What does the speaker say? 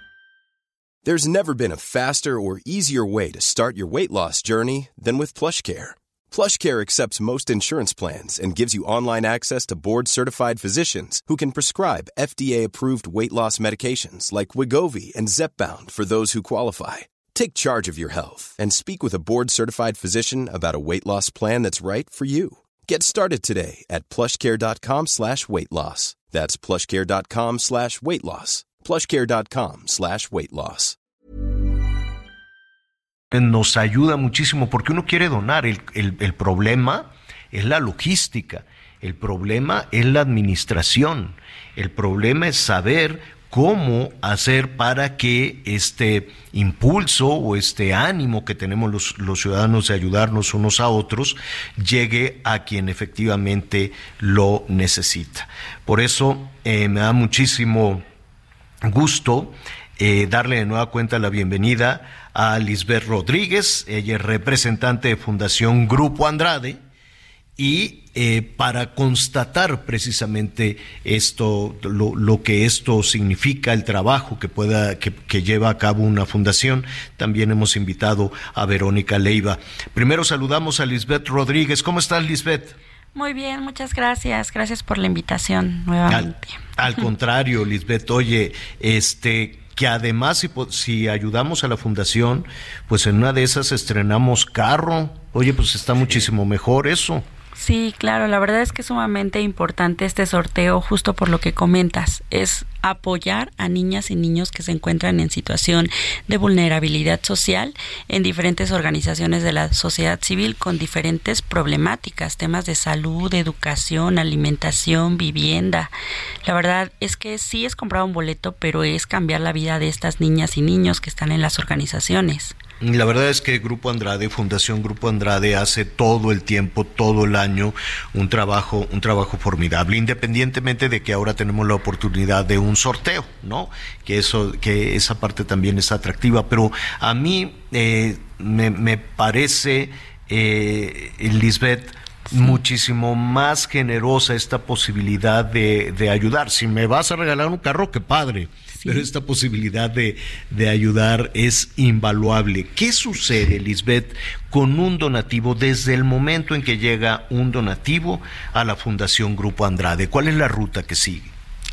There's never been a faster or easier way to start your weight loss journey than with PlushCare. PlushCare accepts most insurance plans and gives you online access to board-certified physicians who can prescribe FDA-approved weight loss medications like Wigovi and Zepbound for those who qualify. Take charge of your health and speak with a board-certified physician about a weight loss plan that's right for you. Get started today at plushcare.com slash weight loss. That's plushcare.com slash weight loss. plushcare.com slash weight loss. Nos ayuda muchísimo porque uno quiere donar. El, el, problema es la logística, el problema es la administración, el problema es saber cómo hacer para que este impulso o este ánimo que tenemos los, los ciudadanos de ayudarnos unos a otros llegue a quien efectivamente lo necesita. Por eso eh, me da muchísimo gusto eh, darle de nueva cuenta la bienvenida a Lisbeth Rodríguez, ella es representante de Fundación Grupo Andrade, y eh, para constatar precisamente esto, lo, que esto significa, el trabajo que pueda, que, que, lleva a cabo una fundación, también hemos invitado a Verónica Leiva. Primero saludamos a Lisbeth Rodríguez. ¿Cómo estás, Lisbeth? Muy bien, muchas gracias. Gracias por la invitación nuevamente. Al, al contrario, Lisbeth, oye, este que además si, si, ayudamos a la fundación, pues en una de esas estrenamos carro. Oye, pues está muchísimo mejor eso. Sí, claro, la verdad es que es sumamente importante este sorteo justo por lo que comentas, es apoyar a niñas y niños que se encuentran en situación de vulnerabilidad social en diferentes organizaciones de la sociedad civil con diferentes problemáticas, temas de salud, educación, alimentación, vivienda. La verdad es que sí es comprar un boleto, pero es cambiar la vida de estas niñas y niños que están en las organizaciones. La verdad es que Grupo Andrade, Fundación Grupo Andrade, hace todo el tiempo, todo el año, un trabajo, un trabajo formidable, independientemente de que ahora tenemos la oportunidad de un sorteo, ¿no? Que eso, que esa parte también es atractiva. Pero a mí eh, me, me, parece, eh, Lisbeth, muchísimo más generosa esta posibilidad de, de, ayudar. Si me vas a regalar un carro, qué padre. Pero esta posibilidad de, de, ayudar es invaluable. ¿Qué sucede, Lisbeth, con un donativo desde el momento en que llega un donativo a la Fundación Grupo Andrade? ¿Cuál es la ruta que sigue?